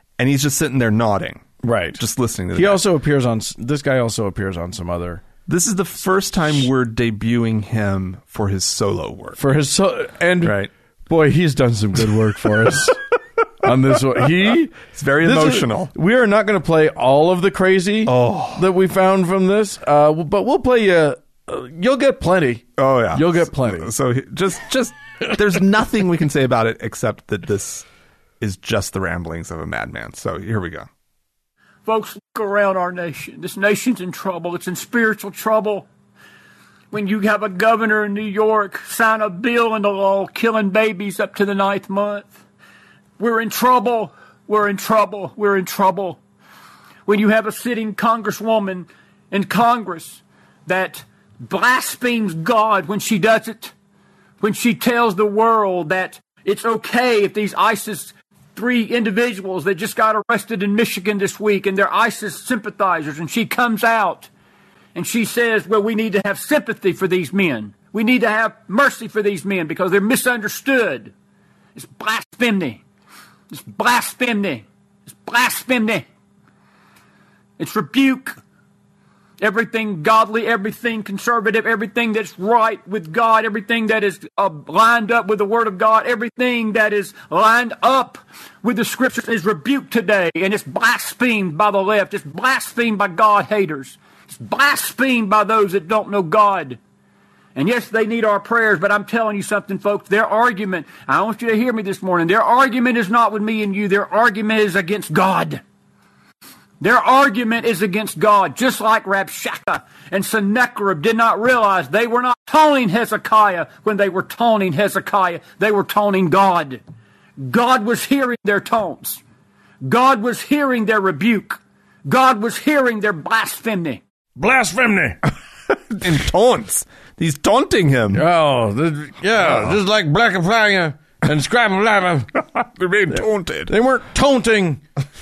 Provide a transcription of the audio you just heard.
And he's just sitting there nodding, Right. just listening to. The he guy. also appears on s- this guy also appears on some other this is the first time we're debuting him for his solo work. for his so, and Right. boy he's done some good work for us on this one he It's very this is- emotional. we are not going to play all of the crazy Oh. that we found from this uh, w- but we'll play you uh, you'll get plenty Oh yeah, You'll get plenty. So he- just just there's nothing we can say about it except that this is just the ramblings of a madman. So here we go. Folks, look around our nation. This nation's in trouble. It's in spiritual trouble. When you have a governor in New York sign a bill into law killing babies up to the ninth month, we're in trouble. We're in trouble. We're in trouble. When you have a sitting congresswoman in Congress that blasphemes God when she does it, when she tells the world that it's okay if these ISIS three individuals that just got arrested in Michigan this week and they're ISIS sympathizers, and she comes out and she says, Well, we need to have sympathy for these men. We need to have mercy for these men because they're misunderstood. It's blasphemy. It's blasphemy. It's blasphemy. It's rebuke everything godly, everything conservative, everything that's right with God, everything that is uh, lined up with the Word of God, everything that is lined up with the Scriptures is rebuked today, and it's blasphemed by the left. It's blasphemed by God haters. It's blasphemed by those that don't know God. And yes, they need our prayers, but I'm telling you something, folks. Their argument, I want you to hear me this morning. Their argument is not with me and you. Their argument is against God. Their argument is against God, just like Rabshakeh and Sennacherib did not realize they were not taunting Hezekiah when they were taunting Hezekiah. They were taunting God. God was hearing their taunts. God was hearing their rebuke. God was hearing their blasphemy. blasphemy In taunts, he's taunting him. oh this, yeah just like black and fire and scribe and lava They're being taunted. they weren't taunting